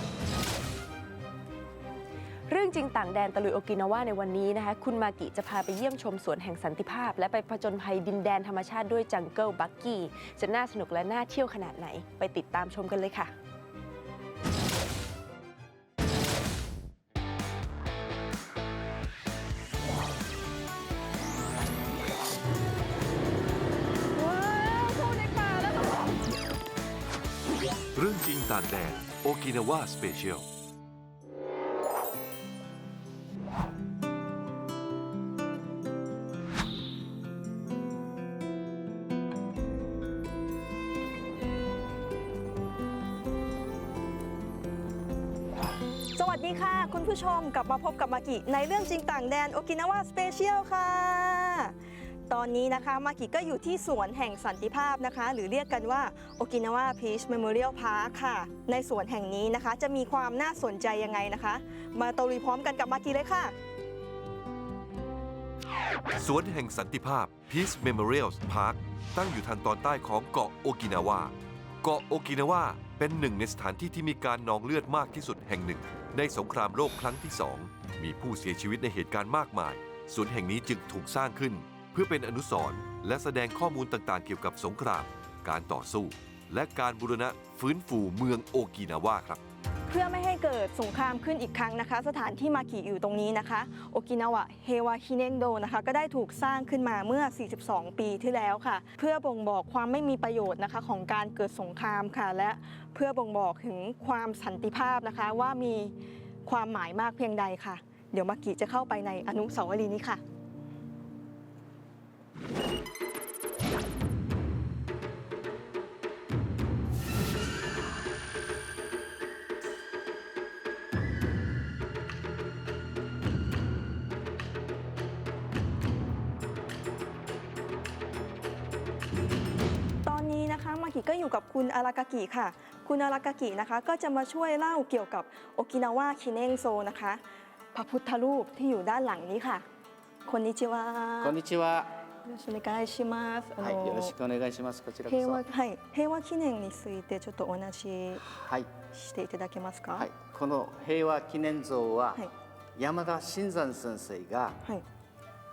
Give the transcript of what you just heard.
เรื่องจริงต่างแดนตะลุยโอกินาวาในวันนี้นะคะ คุณมากิจะพาไปเยี่ยมชมสวนแห่งสันติภาพ และไปผจญภัยดินแดนธรรมชาติด้วยจังเกิลบักกี้จะน่าสนุกและน่าเที่ยวขนาดไหน ไปติดตามชมกันเลยค่ะ เรื่องจริงต่างแดนโอกินาวาสเปเชียลสวัสดีค่ะ คุณผู้ชมกลับมาพบกับมากิในเรื่องจริงต่างแดนโอกินาวาสเปเชียลค่ะ ตอนนี้นะคะมากิก็อยู่ที่สวนแห่งสันติภาพนะคะ หรือเรียกกันว่าโอกินาวาพีชเมมโมเรียลพาร์คค่ะ ในสวนแห่งนี้นะคะ จะมีความน่าสนใจยังไงนะคะ มาตะลุยพร้อมกันกับมากิเลยค่ะ สวนแห่งสันติภาพ Peace Memorial Park ตั้งอยู่ทางตอนใต้ของเกาะโอกินาวา เกาะโอกินาวาเป็นหนึ่งในสถานที่ที่มีการนองเลือดมากที่สุดแห่งหนึ่ง ในสงครามโลกครั้งที่สองมีผู้เสียชีวิตในเหตุการณ์มากมายสวนแห่งนี้จึงถูกสร้างขึ้น เพื่อเป็นอนุสรณ์และแสดงข้อมูลต่างๆ เกี่ยวกับสงคราม การต่อสู้ และการบูรณะฟื้นฟูเมืองโอกินาวาครับ เพื่อไม่ให้เกิดสงครามขึ้นอีกครั้งนะคะ สถานที่มากิอยู่ตรงนี้นะคะโอกินาวะเฮวาฮิเนงโดนะคะก็ได้ถูกสร้างขึ้นมาเมื่อ 42 ปีที่แล้วค่ะ เพื่อบ่งบอกความไม่มีประโยชน์นะคะของการเกิดสงครามค่ะ และเพื่อบ่งบอกถึงความสันติภาพนะคะว่ามีความหมายมากเพียงใดค่ะ เดี๋ยวมากิจะเข้าไปในอนุสาวรีย์นี้ค่ะ กิก็อยู่กับคุณอารากากิค่ะ คุณอารากากินะคะ ก็จะมาช่วยเล่าเกี่ยวกับโอกินาวาคิเนงโซนะคะ พระพุทธรูปที่อยู่ด้านหลังนี้ค่ะคนนิชิวะこんにちは。よろしくお願いします。あはい、よろしくお願いします。こちらこ平和そ。はい平和記念についてちょっとお話しはい、していただけますか。はい、この平和記念像は、はい山田新山先生がはい